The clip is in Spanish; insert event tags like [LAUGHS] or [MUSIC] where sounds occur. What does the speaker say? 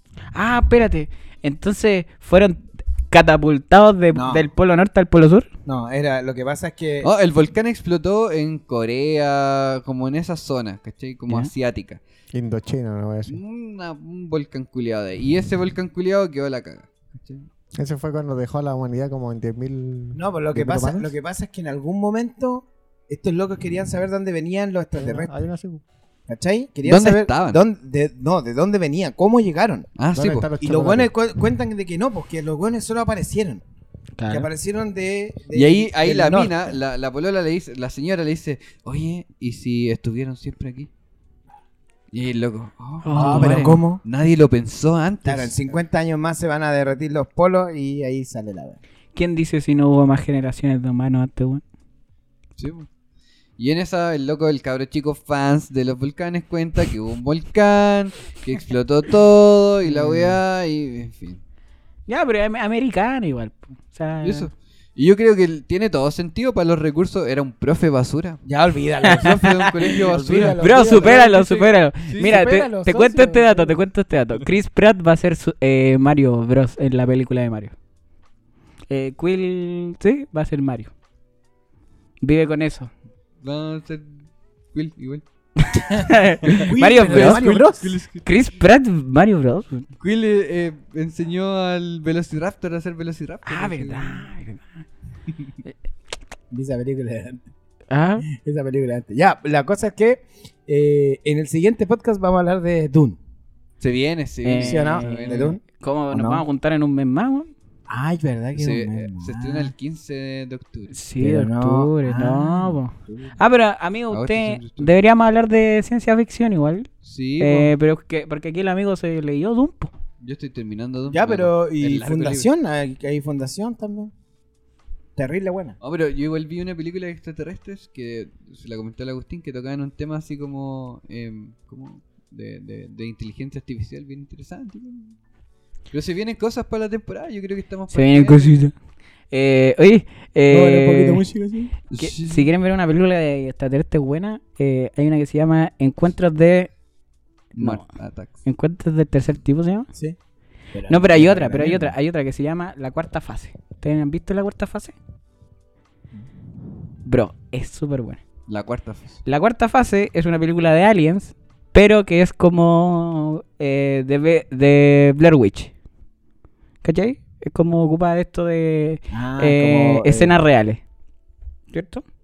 Ah, espérate. Entonces, ¿fueron catapultados de- No. del Polo Norte al Polo Sur? No, era, lo que pasa es que. No, Oh, el volcán explotó en Corea, como en esa zona, ¿cachai? Como Ya. asiática. Indochina, no voy a decir. Una- un volcán culiado de ahí. Y ese volcán culiado quedó la caga. ¿cachai? Ese fue cuando dejó a la humanidad como en 10.000. No, pues lo que, ¿De pasa, propanos? lo que pasa es que en algún momento estos locos querían saber dónde venían los extraterrestres. Hay una así. ¿Dónde ¿Cachai? Querían ¿Dónde saber estaban? dónde- de- no, de dónde venían, cómo llegaron. Ah, sí, po. están los Y los buenos chocolates? cu- cuentan de que no, porque los buenos solo aparecieron. Que aparecieron de. de- Y ahí, ahí del la norte. mina, la, la polola le dice, la señora le dice, oye, ¿y si estuvieron siempre aquí? Y el loco, "Oh, Ah, madre, pero ¿cómo? Nadie lo pensó antes. Claro, en 50 años más se van a derretir los polos y ahí sale la verdad. ¿Quién dice si no hubo más generaciones de humanos antes, weón? Sí, po. Y en esa, el loco del cabro chico fans de los volcanes cuenta que hubo un volcán, que explotó todo y la Mm. weá, y en fin. Ya, pero am- americano igual. po. O Ah. sea, Y eso. Y yo creo que el- tiene todo sentido para los recursos. Era un profe basura. Ya olvídalo. Un profe [LAUGHS] de un colegio basura. Olvídalo. Bro, Olvídalo, supéralo, que sí. supéralo. Mira, te- supéralo, te, socio. cuento este dato, te cuento este dato. Chris Pratt va a ser su- eh, Mario Bros. en la película de Mario. Eh, Quill, sí, va a ser Mario. Vive con eso. Va a ser Will, igual. Mario pero Bros. Mario Bros. Chris Pratt, Mario Bros. Will eh, eh, enseñó al Velociraptor a hacer Velociraptor. Ah, así. verdad. verdad. Vi Esa película de antes. Ah. Esa película de antes. Ya, la cosa es que eh, en el siguiente podcast vamos a hablar de Dune. Se viene, se viene. ¿Sí o no? se Eh, viene. ¿De Dune? ¿Cómo ¿O nos no? vamos a juntar en un mes más, weón? Ay, ¿verdad que Se, es un eh, mes se más? estrena el 15 de octubre. Sí, Pero de no. octubre, Ah. no. po. Ah, pero amigo, Agosto, usted septiembre, octubre. deberíamos hablar de ciencia ficción igual. Sí, Eh, pero es que, porque aquí el amigo se leyó Dumpo. po. Yo estoy terminando. Doom, Ya, bueno, pero. ¿Y el largo Fundación? Hay, hay Fundación también. Terrible buena. No, Oh, pero yo igual vi una película de extraterrestres que se la comentó el Agustín que tocaban un tema así como, em, como de, de- de inteligencia artificial bien interesante. ¿no? Pero se vienen cosas para la temporada, yo creo que estamos Se vienen cositas. Eh, oye, eh, sí. que- Sí. si quieren ver una película de extraterrestres buena, eh, hay una que se llama Encuentros de. No. Mart Attacks. ¿Encuentros del tercer tipo se llama? Sí. No, pero hay otra, pero hay otra, hay otra que se llama La Cuarta Fase. ¿Ustedes han visto La Cuarta Fase? Bro, es súper buena. La cuarta fase. La Cuarta Fase es una película de aliens, pero que es como eh, de, Be- de Blair Witch. ¿Cachai? Es como ocupa de esto de Ah, eh, como, eh, escenas reales. ¿Cierto?